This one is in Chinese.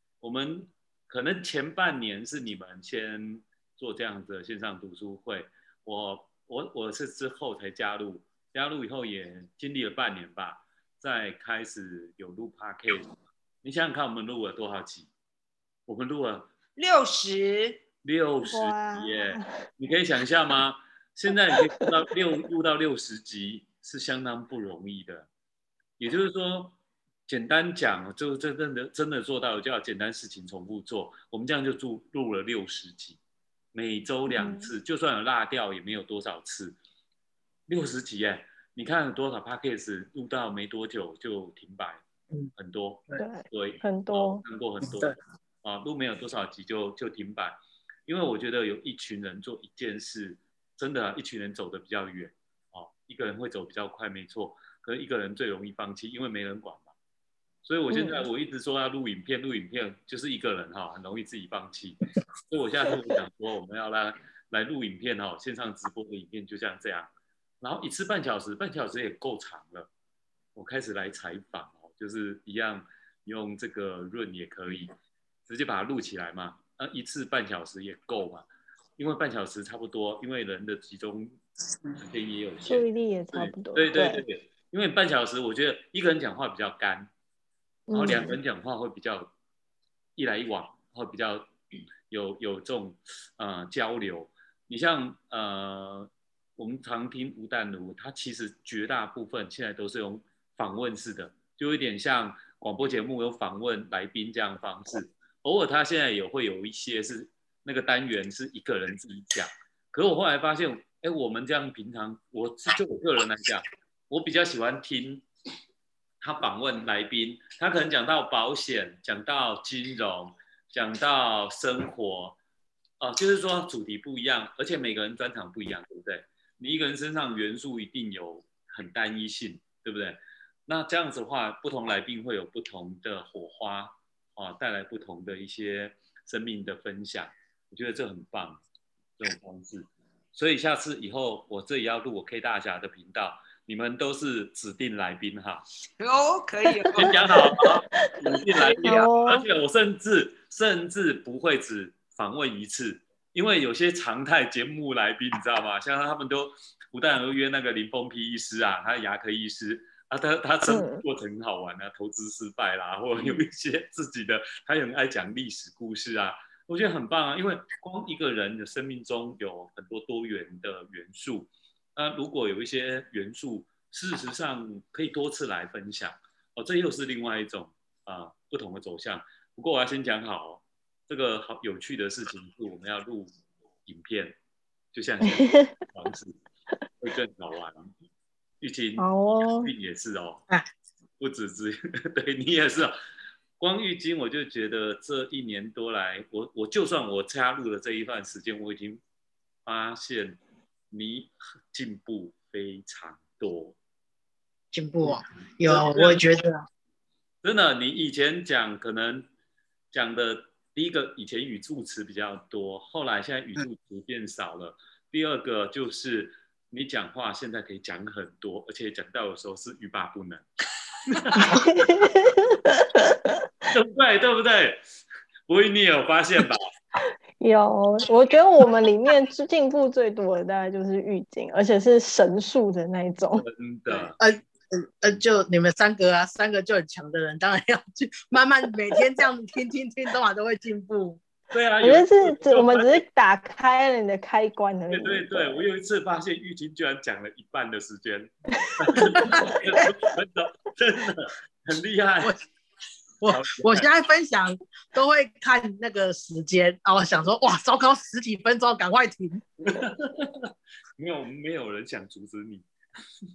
我们可能前半年是你们先做这样的线上读书会，我我我是之后才加入，加入以后也经历了半年吧，再开始有录 podcast。你想想看，我们录了多少集？我们录了六十，六十集耶！你可以想象吗？现在你可以录到六录到六十集是相当不容易的。也就是说，简单讲，就真真的真的做到就要简单事情重复做。我们这样就录录了六十集，每周两次，就算有落掉也没有多少次。六十集哎，你看有多少 podcast 录到没多久就停摆，嗯很多，对，对，很多，看过很多，啊，录没有多少集就就停摆，因为我觉得有一群人做一件事，真的、啊、一群人走的比较远，哦，一个人会走比较快，没错，可是一个人最容易放弃，因为没人管嘛。所以我现在我一直说要录影片，录影片就是一个人哈、很容易自己放弃。所以我现在跟我讲说，我们要来来录影片哈、线上直播的影片就像这样，然后一次半小时，半小时也够长了。我开始来采访哦，就是一样用这个润也可以，直接把它录起来嘛。那一次半小时也够嘛，因为半小时差不多，因为人的集中时间也有限注。意力也差不多。对对对对，因为半小时我觉得一个人讲话比较干，然后嗯两个人讲话会比较一来一往，会比较有有这种呃交流。你像呃，我们常听吴淡如，他其实绝大部分现在都是用访问式的，就有点像广播节目有访问来宾这样的方式。偶尔他现在也会有一些是那个单元是一个人自己讲，可是我后来发现，哎，我们这样平常我就我个人来讲，我比较喜欢听他访问来宾，他可能讲到保险，讲到金融，讲到生活，哦、就是说主题不一样，而且每个人专场不一样，对不对？你一个人身上元素一定有很单一性，对不对？那这样子的话，不同来宾会有不同的火花，啊，带来不同的一些生命的分享，我觉得这很棒，这种方式。所以下次以后我这里要录我 K 大侠的频道，你们都是指定来宾哈。哦，可以哦，先讲好啊，指定来宾，好哦而且我甚至甚至不会只访问一次，因为有些常态节目来宾你知道吗？像他们都不但而约那个林峰皮医师啊，他牙科医师啊，他他生活嗯过程很好玩啊，投资失败啦，或者有一些自己的，他也很爱讲历史故事啊。我觉得很棒啊，因为光一个人的生命中有很多多元的元素，那如果有一些元素，事实上可以多次来分享哦，这又是另外一种啊、不同的走向。不过我要先讲好、哦，这个好有趣的事情是我们要录影片，就像现在的 方式会更好玩。玉琴，好哦玉也是哦哎，不止只 对你也是哦。光玉金，我就觉得这一年多来，我我就算我加入了这一段时间，我已经发现你进步非常多。进步啊，有，我觉得，真的，你以前讲可能讲的第一个，以前语助词比较多，后来现在语助词变少了。第二个就是你讲话现在可以讲很多，而且讲到有时候是欲罢不能，对不对？对不对？不会，你有发现吧？有，我觉得我们里面进步最多的大概就是浴巾，而且是神速的那一种。真的，呃呃，就你们三个啊，三个就很强的人，当然要去慢慢每天这样听听听，多少都会进步。对啊，我觉得是有一次只我们只是打开了你的开关而已。对对对，我有一次发现玉琴居然讲了一半的时间，真的真的很厉害。我好厉害我现在分享都会看那个时间啊，我想说哇，糟糕，十几分钟，赶快停。没有没有人想阻止你。